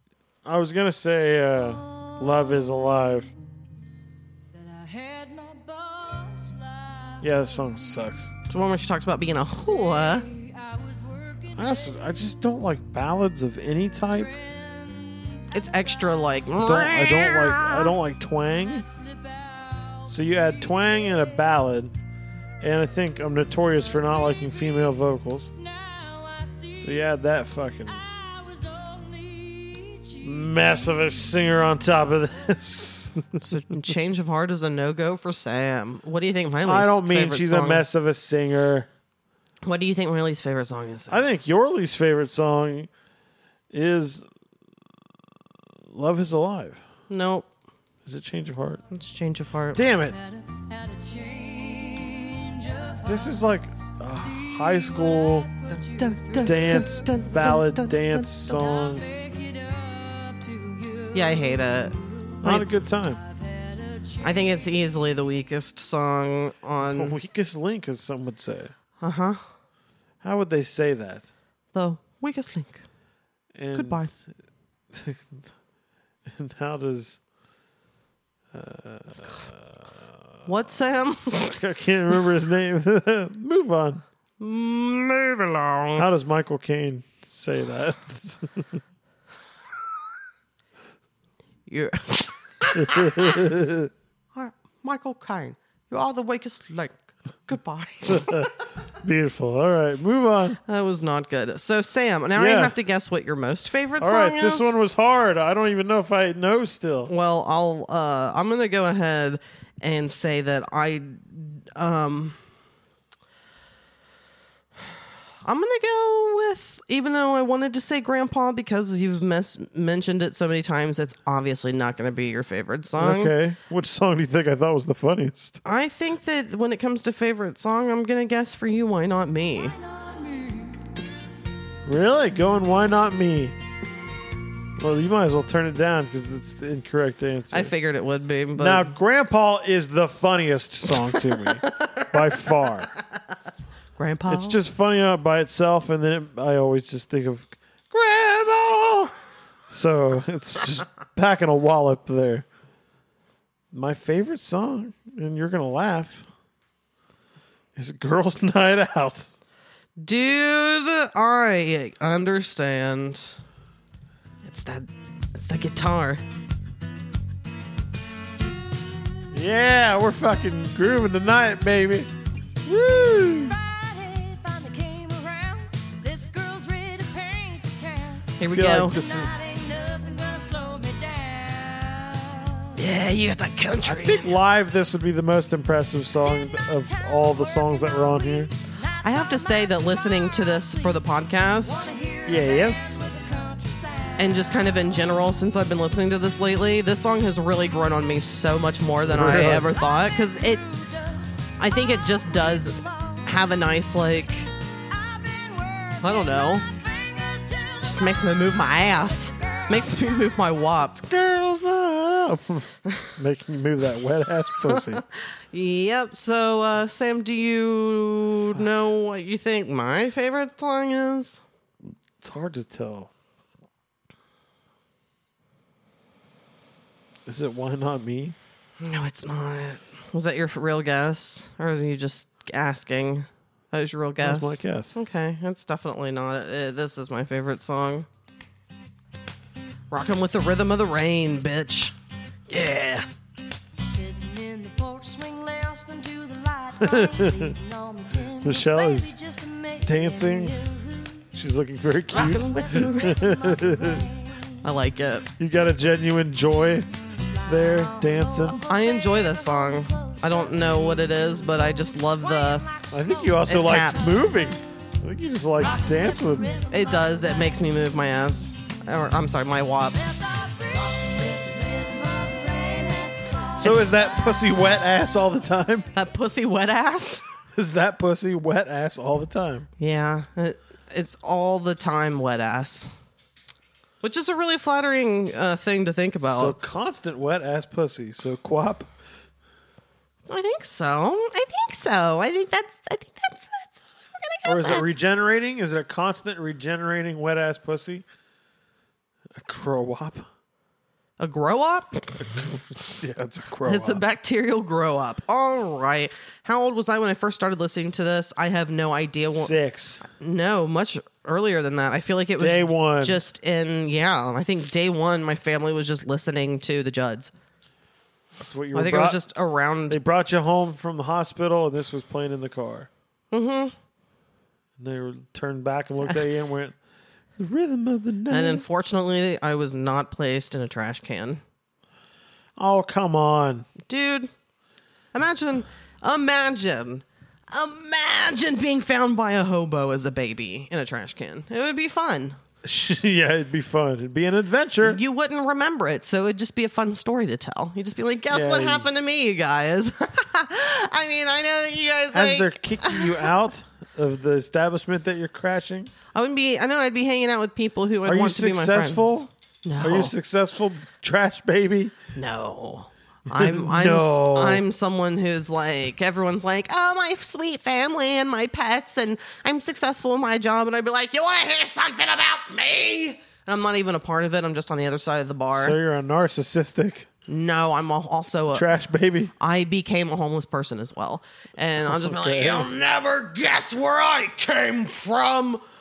I was gonna say uh, love is alive. I had my boss lie. Yeah, that song sucks. It's the one where she talks about being a whore. I was working I also, I just don't like ballads of any type. It's extra like. Don't I don't like I don't like twang. slip out. So you add twang and a ballad, and I think I'm notorious for not liking female vocals. Now I see So you add that fucking I was only cheating. mess of a singer on top of this. So change of heart is a no go for Sam. What do you think my least? I don't mean favorite she's song, a mess of a singer. What do you think my least favorite song is? I think your least favorite song is "Love Is Alive." nope. Is it "Change of Heart"? It's change of heart. Damn it! Had a, had a change of This is like a high school dance ballad dance song. pick it up to you. Yeah, I hate it. Not a It's- good time. I think it's easily the weakest song The on weakest link, as some would say. uh huh How would they say that? the weakest link. And, Goodbye. And how does What Sam? I can't remember his name? Move on. Move along. How does Michael Caine say that? You are Michael Caine. You are the weakest link. Goodbye. Beautiful. All right, move on. that was not good. So Sam, now I Yeah. have to guess what your most favorite All song right, is. this one was hard. I don't even know if I know still. Well, I'll uh, I'm gonna go ahead and say that I um I'm gonna go with even though I wanted to say Grandpa because you've mes- mentioned it so many times, it's obviously not gonna be your favorite song. Okay, which song do you think I thought was the funniest? I think that when it comes to favorite song, I'm gonna guess for you, why not me? Really? Going, why not me? Well, you might as well turn it down because it's the incorrect answer. I figured it would be, but now, Grandpa is the funniest song to me by far. Grandpa, It's just funny out by itself, and then it, I always just think of Grandma. So it's just packing a wallop there. My favorite song, and you're gonna laugh, is "Girls' Night Out." dude, I understand. It's that, it's that guitar. Yeah, we're fucking grooving tonight, baby. Woo! Friday finally came around. This girl's ready to paint the town. Here we Feel go. like this is- Tonight ain't nothing gonna slow me down. yeah, you got that country. I think live this would be the most impressive song of all the songs that were on here. I have to say that listening to this for the podcast Yes. and just kind of in general, since I've been listening to this lately, this song has really grown on me so much more than I Really? ever thought. Because it, I think it just does have a nice like. I don't know. Just makes me move my ass. Makes me move my wop. Girls' Night Out. Making you move that wet ass pussy. Yep. So, uh, Sam, do you know what you think my favorite song is? It's hard to tell. Is it why not me? No, it's not. Was that your real guess, or was you just asking? That was your real guess. That's my guess. Okay, that's definitely not. Uh, this is my favorite song. Rockin' with the rhythm of the rain, bitch. Yeah. Sitting in the porch swing, listening to the light. rain, leaning on the tin roof, Michelle baby, is just a minute dancing. you. She's looking very cute. Rockin' with the- I like it. You got a genuine joy there dancing. I enjoy this song. I don't know what it is, but I just love the. I think you also It liked taps. moving. I think you just liked dancing. It does. It makes me move my ass. Or I'm sorry, my wop. So is that pussy wet ass all the time? That pussy wet ass. Is that pussy wet ass all the time? Yeah, it, it's all the time wet ass, which is a really flattering uh, thing to think about. So constant wet ass pussy. So quap. I think so. I think so. I think that's. I think that's. that's we're Or gonna is go. it with. regenerating? Is it a constant regenerating wet ass pussy? A crow up? a grow up? Yeah, it's a crow It's a up. bacterial grow up. All right. How old was I when I first started listening to this? I have no idea. Well, Six. No, much earlier than that. I feel like it was Day one. Just in yeah, I think day one, my family was just listening to the Judds. That's what you were I think it brought- was just around. They brought you home from the hospital, and this was playing in the car. Mm-hmm. And they were turned back and looked at you and went, "The rhythm of the night." and unfortunately, I was not placed in a trash can, oh, come on! dude. Imagine, imagine, imagine being found by a hobo as a baby in a trash can. It would be fun. yeah, it'd be fun. It'd be an adventure. You wouldn't remember it, so it'd just be a fun story to tell. You'd just be like, "Guess Yeah, what you- happened to me, you guys?" I mean, I know that you guys As like they're kicking you out of the establishment that you're crashing, I wouldn't be. I know I'd be hanging out with people who I'd are you want to be my successful? friends. No, Are you successful, trash baby? no. I'm I'm No. I'm someone who's like everyone's like, oh my sweet family and my pets, and I'm successful in my job, and I'd be like, you want to hear something about me? And I'm not even a part of it. I'm just on the other side of the bar. So you're a narcissistic no, I'm al- also a, trash baby. I became a homeless person as well, and I'm just be like, "Oh, Okay. you'll never guess where I came from.